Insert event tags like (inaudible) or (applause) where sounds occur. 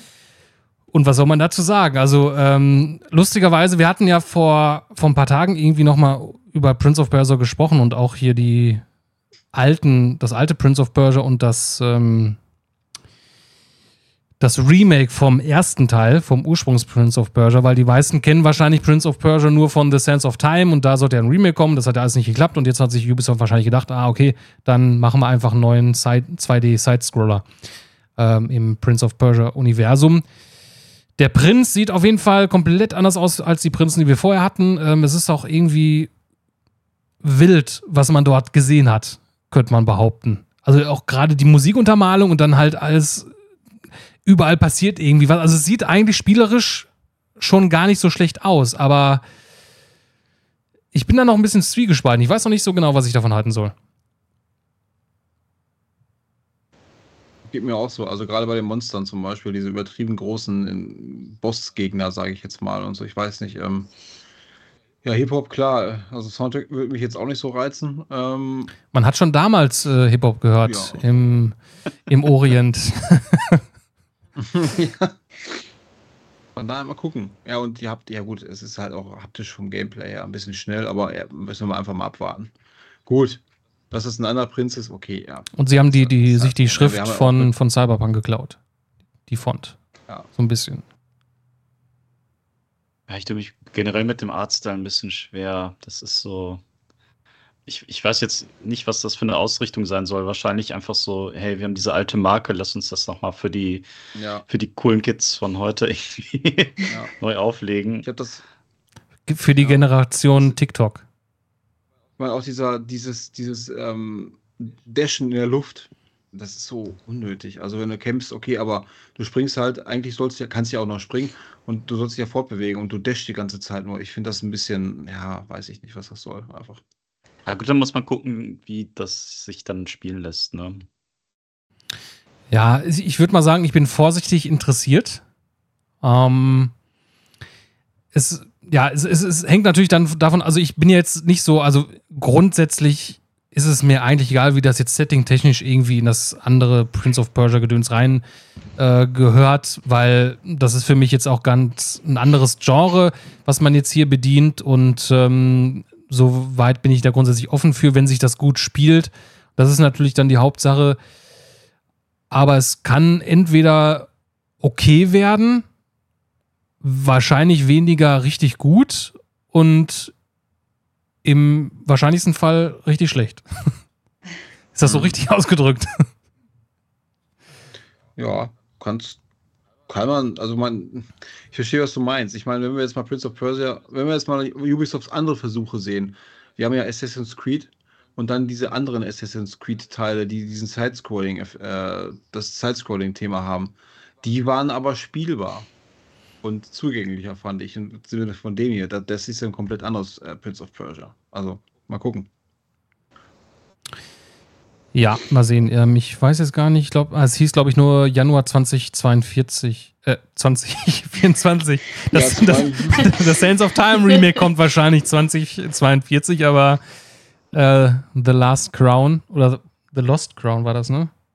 Und was soll man dazu sagen? Also ähm, lustigerweise, wir hatten ja vor, vor ein paar Tagen irgendwie nochmal über Prince of Persia gesprochen und auch hier die alten, das alte Prince of Persia und das, ähm, das Remake vom ersten Teil, vom Ursprungs Prince of Persia, weil die meisten kennen wahrscheinlich Prince of Persia nur von The Sense of Time und da sollte ja ein Remake kommen, das hat ja alles nicht geklappt und jetzt hat sich Ubisoft wahrscheinlich gedacht, ah, okay, dann machen wir einfach einen neuen 2D-Side-Scroller ähm, im Prince of Persia-Universum. Der Prinz sieht auf jeden Fall komplett anders aus als die Prinzen, die wir vorher hatten. Ähm, es ist auch irgendwie wild, was man dort gesehen hat, könnte man behaupten. Also auch gerade die Musikuntermalung und dann halt alles überall passiert irgendwie was. Also es sieht eigentlich spielerisch schon gar nicht so schlecht aus, aber ich bin da noch ein bisschen zwiegespalten. Ich weiß noch nicht so genau, was ich davon halten soll. Geht mir auch so. Also gerade bei den Monstern zum Beispiel, diese übertrieben großen ähm, Bossgegner, sage ich jetzt mal und so. Ich weiß nicht. Ähm, ja, Hip-Hop, klar. Also Soundtrack würde mich jetzt auch nicht so reizen. Ähm, Man hat schon damals äh, Hip-Hop gehört ja. im, im Orient. (laughs) ja. Von daher mal gucken. Ja, und ihr habt, ja gut, es ist halt auch haptisch vom Gameplay her ein bisschen schnell, aber ja, müssen wir einfach mal abwarten. Gut, dass es ein anderer Prinz ist, okay, ja. Und sie haben die, die, sich die Schrift ja, von, von Cyberpunk geklaut. Die Font. Ja. So ein bisschen. Ja, ich tue mich generell mit dem Artstyle ein bisschen schwer. Das ist so. Ich, ich weiß jetzt nicht, was das für eine Ausrichtung sein soll. Wahrscheinlich einfach so, hey, wir haben diese alte Marke, lass uns das nochmal für die, Ja, für die coolen Kids von heute (laughs) irgendwie ja. neu auflegen. Ich habe das, Für die Ja. Generation TikTok. ich meine, auch dieser, dieses, dieses ähm, Dashen in der Luft, das ist so unnötig. Also wenn du kämpfst, okay, aber du springst halt, eigentlich sollst du ja, kannst ja auch noch springen und du sollst dich ja fortbewegen und du dashst die ganze Zeit nur. Ich finde das ein bisschen, ja, weiß ich nicht, was das soll, einfach. Ja gut, dann muss man gucken, wie das sich dann spielen lässt. Ne? Ja, ich würde mal sagen, ich bin vorsichtig interessiert. Ähm, es, ja, es, es, es hängt natürlich dann davon, also ich bin jetzt nicht so, also grundsätzlich ist es mir eigentlich egal, wie das jetzt setting-technisch irgendwie in das andere Prince of Persia-Gedöns rein äh, gehört, weil das ist für mich jetzt auch ganz ein anderes Genre, was man jetzt hier bedient und ähm, so weit bin ich da grundsätzlich offen für, wenn sich das gut spielt. Das ist natürlich dann die Hauptsache. Aber es kann entweder okay werden, wahrscheinlich weniger richtig gut und im wahrscheinlichsten Fall richtig schlecht. (laughs) Ist das so Hm. richtig (laughs) ausgedrückt? Ja, kannst, kann man, also man, ich verstehe, was du meinst. Ich meine, wenn wir jetzt mal Prince of Persia, wenn wir jetzt mal Ubisofts andere Versuche sehen, wir haben ja Assassin's Creed und dann diese anderen Assassin's Creed-Teile, die diesen Sidescrolling, äh, das Sidescrolling-Thema haben, die waren aber spielbar und zugänglicher, fand ich, im von dem hier. Das, ist ein komplett anderes äh, Prince of Persia. Also, mal gucken. Ja, mal sehen. Ähm, ich weiß jetzt gar nicht, ich glaube, es hieß, glaube ich, nur Januar 2042, äh, 2024. Das, Ja, das, zwei- das Sands of Time Remake kommt wahrscheinlich 2042, aber äh, The Last Crown oder The Lost Crown war das, ne?